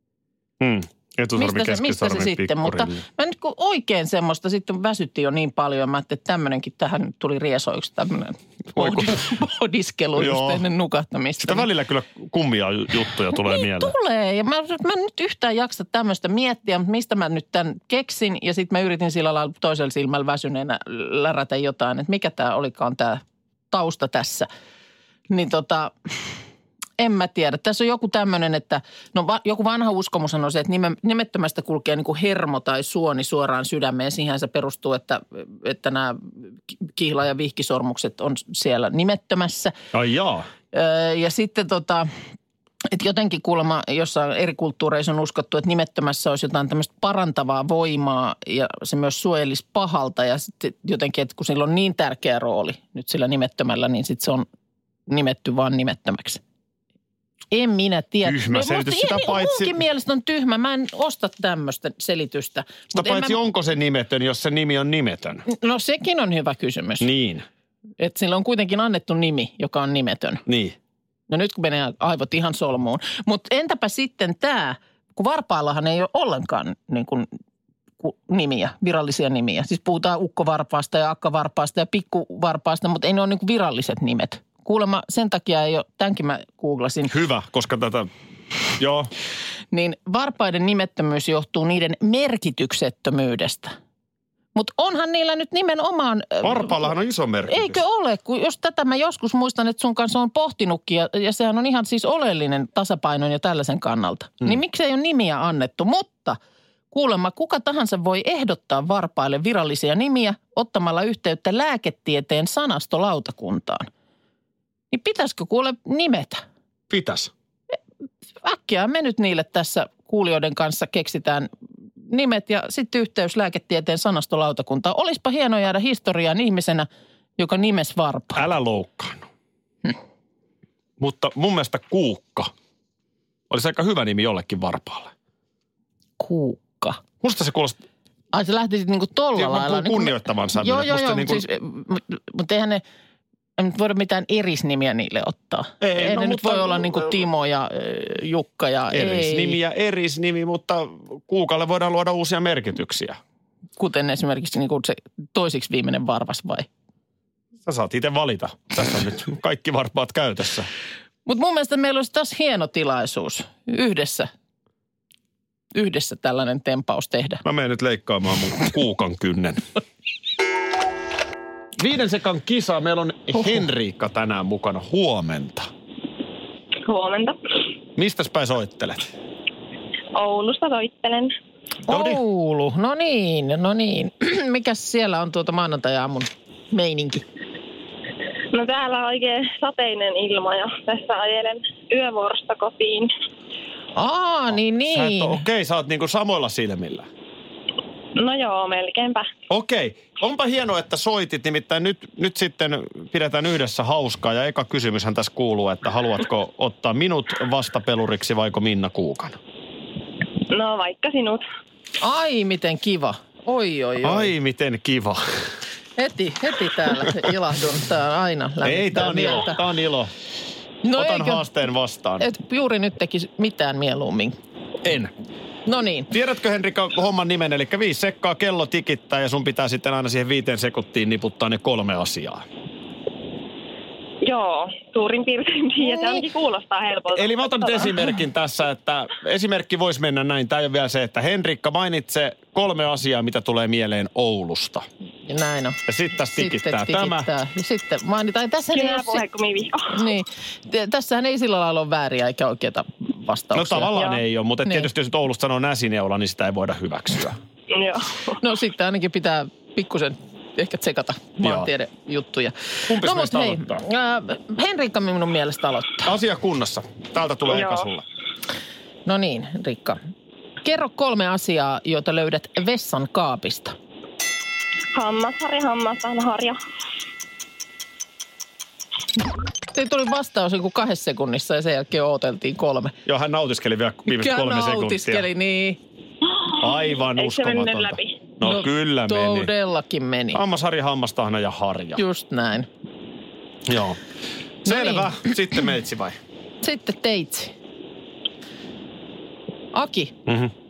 mm. etusormi, mistä se, mistä se keskisormi, sitten? Mutta pikkurilli. mä nyt kun oikein semmoista, sitten väsytti jo niin paljon, ja mä ajattelin, että tämmöinenkin tähän nyt tuli riesoiksi tämmöinen Voi kun- pohdiskelu just Joo. ennen nukahtamista. Sitä välillä kyllä kummia ju- juttuja tulee niin mieleen. tulee. Ja mä, mä en nyt yhtään jaksa tämmöistä miettiä, mutta mistä mä nyt tämän keksin. Ja sitten mä yritin sillä lailla toisella silmällä väsyneenä lärätä jotain, että mikä tämä olikaan tämä tausta tässä. Niin tota, en mä tiedä. Tässä on joku tämmöinen, että no va, joku vanha uskomus on se, että nime, nimettömästä kulkee niin kuin hermo tai suoni suoraan sydämeen. Siihen se perustuu, että, että nämä ki- kihla- ja vihkisormukset on siellä nimettömässä. Ai jaa. Öö, ja sitten tota, että jotenkin kuulemma jossain eri kulttuureissa on uskottu, että nimettömässä olisi jotain tämmöistä parantavaa voimaa ja se myös suojelisi pahalta. Ja sitten jotenkin, että kun sillä on niin tärkeä rooli nyt sillä nimettömällä, niin sitten se on nimetty vaan nimettömäksi. En minä tiedä. Tyhmä No, selitys, musta- sitä niin, paitsi- Munkin mielestä on tyhmä. Mä en osta tämmöistä selitystä. Sitä Mut en paitsi mä- onko se nimetön, jos se nimi on nimetön? No sekin on hyvä kysymys. Niin. Niin, Että sillä on kuitenkin annettu nimi, joka on nimetön. niin. No nyt kun menee aivot ihan solmuun. Mutta entäpä sitten tämä, kun varpaallahan ei ole ollenkaan niin kuin, ku- nimiä, virallisia nimiä. Siis puhutaan ukkovarpaasta ja akkavarpaasta ja pikkuvarpaasta, mutta ei ne ole niin kuin viralliset nimet. Kuulemma sen takia ei ole, tämänkin mä googlasin, Hyvä, koska tätä... Joo, niin varpaiden nimettömyys johtuu niiden merkityksettömyydestä. Mutta onhan niillä nyt nimenomaan... ö, varpaallahan on iso merkitys. Eikö ole? Kun jos tätä mä joskus muistan, että sun kanssa on pohtinutkin ja, ja sehän on ihan siis oleellinen tasapainon ja tällaisen kannalta. Mm. Niin miksei ole nimiä annettu? Mutta kuulemma kuka tahansa voi ehdottaa varpaille virallisia nimiä ottamalla yhteyttä lääketieteen sanastolautakuntaan. Niin pitäisikö kuule nimetä? Pitäs. Äkkiä me nyt niille tässä kuulijoiden kanssa keksitään nimet ja sitten yhteys lääketieteen sanastolautakuntaan. Olispa hieno jäädä historiaan ihmisenä, joka nimes varpa. Älä loukkaannu. Mutta mun mielestä Kuukka olisi aika hyvä nimi jollekin varpaalle. kuukka. Musta se kuulostaa... Ai se lähti sitten niinku tolla Joo, Siis mä lailla. puhun niinku- kunnioittavansa Joo, nyt. joo, Musta joo. niinku- Niinku... Siis, mutta mut eihän ne, en nyt voida mitään erisnimiä niille ottaa. Ei, ei no ne nyt mutta- voi olla niinku Timo ja äh, Jukka ja ei, Erisnimi ja erisnimi, mutta Kuukalle voidaan luoda uusia merkityksiä. Kuten esimerkiksi niinku se toisiksi viimeinen varvas vai? Sä saat itse valita. Tässä on nyt kaikki varpaat käytössä. Mutta mun mielestä meillä olisi taas hieno tilaisuus yhdessä, yhdessä tällainen tempaus tehdä. Mä menen nyt leikkaamaan mun kuukan kynnen. Viiden sekan kisa. Meillä on Henriikka tänään mukana. Huomenta. Huomenta. Mistäs päin soittelet? Oulusta soittelen. No niin. Oulu, no niin, no niin. Mikäs siellä on tuota maanantai-aamun meininki? No täällä on oikein sateinen ilma ja tässä ajelen yövuorosta kotiin. Aa, niin No, Sä et niin. oo- Okei, sä oot niinku samoilla silmillä. No joo, melkeinpä. Okei, onpa hienoa, että soitit. Nimittäin nyt, nyt sitten pidetään yhdessä hauskaa. Ja eka kysymyshän tässä kuuluu, että haluatko ottaa minut vastapeluriksi vaiko Minna Kuukan? No vaikka sinut. Ai, miten kiva. Oi, oi, oi. Ai miten kiva. Heti, heti täällä ilahdun. Tää on aina Ei, lämmittää tää on ilo. mieltä. Tää on ilo. No Otan eikö? haasteen vastaan. Et juuri nyt tekisi mitään mieluummin. En. No niin. Tiedätkö Henrika homman nimen, eli viisi sekkaa kello tikittää ja sun pitää sitten aina siihen viiteen sekuntiin niputtaa ne kolme asiaa. Joo, suurin piirtein tiedä. Se onkin kuulostaa helpolta. Eli mä otan nyt esimerkin tässä, että esimerkki voisi mennä näin. Tämä ei ole vielä se, että Henrikka mainitse kolme asiaa, mitä tulee mieleen Oulusta. Ja näin on. Ja sitten tässä tikittää, Sitten tämä. tikittää. Ja sitten mainitaan. Tässä ei Sinä ole... puhe si- kuin vihko. Niin. Te- Tässähän ei sillä lailla ole vääriä eikä oikeita No vastauksia. tavallaan Joo. ei ole, mutta niin. Niin. tietysti jos nyt Oulusta sanoo näsineula, niin sitä ei voida hyväksyä. Joo. No sitten ainakin pitää pikkusen ehkä tsekata maantiedejuttuja. Kumpis no, mut meistä hei, aloittaa? äh, Henrikka minun mielestä aloittaa. Asia kunnossa. Täältä tulee eka Joo. sulle. No niin, Rikka. Kerro kolme asiaa, joita löydät vessan kaapista. Hammasharja, hammasharja. Se tuli vastaus joku kahdessa sekunnissa ja sen jälkeen ooteltiin kolme. Joo, hän nautiskeli vielä viimeiset Kyllä kolme sekuntia. nautiskeli, niin. Aivan Eikö se mennyt uskomatonta. läpi? No, kyllä meni. Todellakin meni. Hammasharja, hammastahna ja harja. Just näin. Joo. niin. Selvä. Sitten meitsi vai? Sitten teitsi. Aki, Mhm.